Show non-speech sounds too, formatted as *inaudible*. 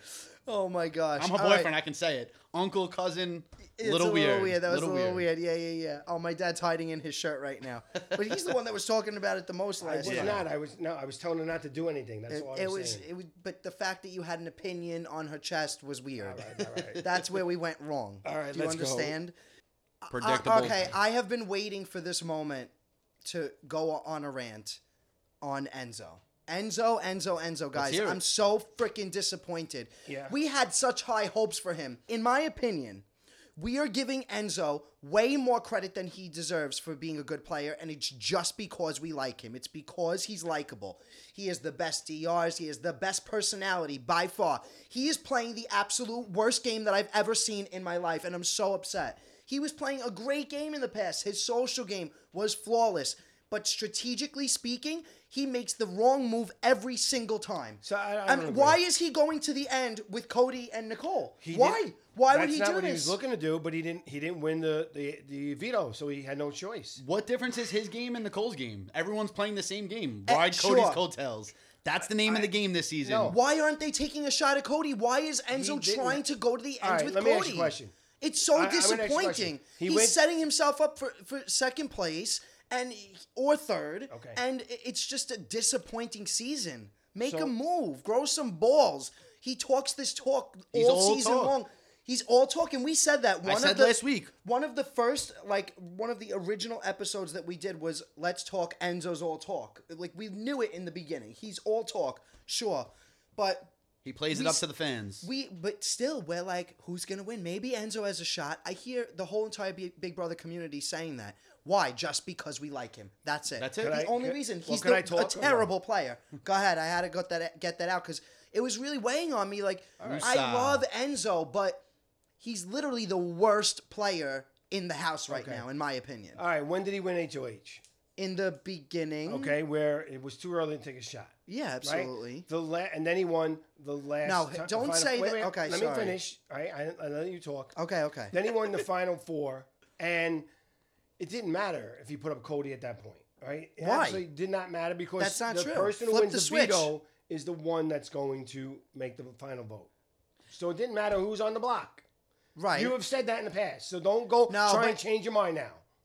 oh my gosh! I'm her All right. boyfriend. I can say it. Uncle, cousin, It's little, a weird, little weird. That was a little weird. Yeah, yeah, yeah. Oh, my dad's hiding in his shirt right now. But he's the one that was talking about it the *laughs* most I last was night. not. I was no. I was telling her not to do anything. That's It, all I it was, was. *laughs* saying. It was. But the fact that you had an opinion on her chest was weird. all right, all *laughs* right. That's where we went wrong. All right, Do you let's go. understand? Uh, Predictable. okay, I have been waiting for this moment to go on a rant on Enzo. Enzo, Enzo, Enzo, guys. hear it. I'm so freaking disappointed. Yeah. We had such high hopes for him. In my opinion, we are giving Enzo way more credit than he deserves for being a good player, and it's just because we like him. It's because he's likable. He is the best DRs, he is the best personality by far. He is playing the absolute worst game that I've ever seen in my life, and I'm so upset. He was playing a great game in the past. His social game was flawless, but strategically speaking, he makes the wrong move every single time. So I- I I don't mean, agree. why is he going to the end with Cody and Nicole? He why? didn't- why would that's he not do what this? He was looking to do, but he didn't. He didn't win the the, the veto, so he had no choice. What difference is his game and Nicole's game? Everyone's playing the same game. Eh, Ride sure. Cody's coattails. That's the name of the game this season. No. Why aren't they taking a shot at Cody? Why is He Enzo didn't. trying to go to the All ends right, with let me Cody? ask you a question. It's so I- I'm gonna ask you a disappointing. question. He He's went- setting himself up for, for second place and or third. Okay. And i- it's just a disappointing season. Make So- a move. Grow some balls. He talks this talk He's all, all season talk. long. He's all talk, and we said that one I of said the, last week. One of the first, like one of the original episodes that we did was "Let's Talk." Enzo's all talk. Like we knew it in the beginning. He's all talk, sure, but He plays it up to the fans. we, but still, we're like, who's gonna win? Maybe Enzo has a shot. I hear the whole entire B- Big Brother community saying that. Why? Just because we like him. That's it. That's it. The Could I- only could- reason well, he's could the- I a talk or no? terrible player. Go ahead. I had to get that get that out because It was really weighing on me. Like right. I Musa. love Enzo, but he's literally the worst player in the house right Okay. Uh, now, in my opinion. All right, when did he win HOH? in the beginning, Okay, where it was too early to take a shot. yeah, right? Mm-hmm. absolutely. The la- and then he won the last. No, ti- the don't final- say wait, that- wait, okay, let sorry. me finish. All right, I, I let you talk. Okay, okay. Then he won the final four, and it didn't matter if he put up Cody at that point, right? It Why? actually did not matter because That's not the true. person who Flip wins the the, switch. veto is the one that's going to make the final vote. So it didn't matter who's on the block. Right. You have said that in the past, so don't go No, try but- and change your mind now.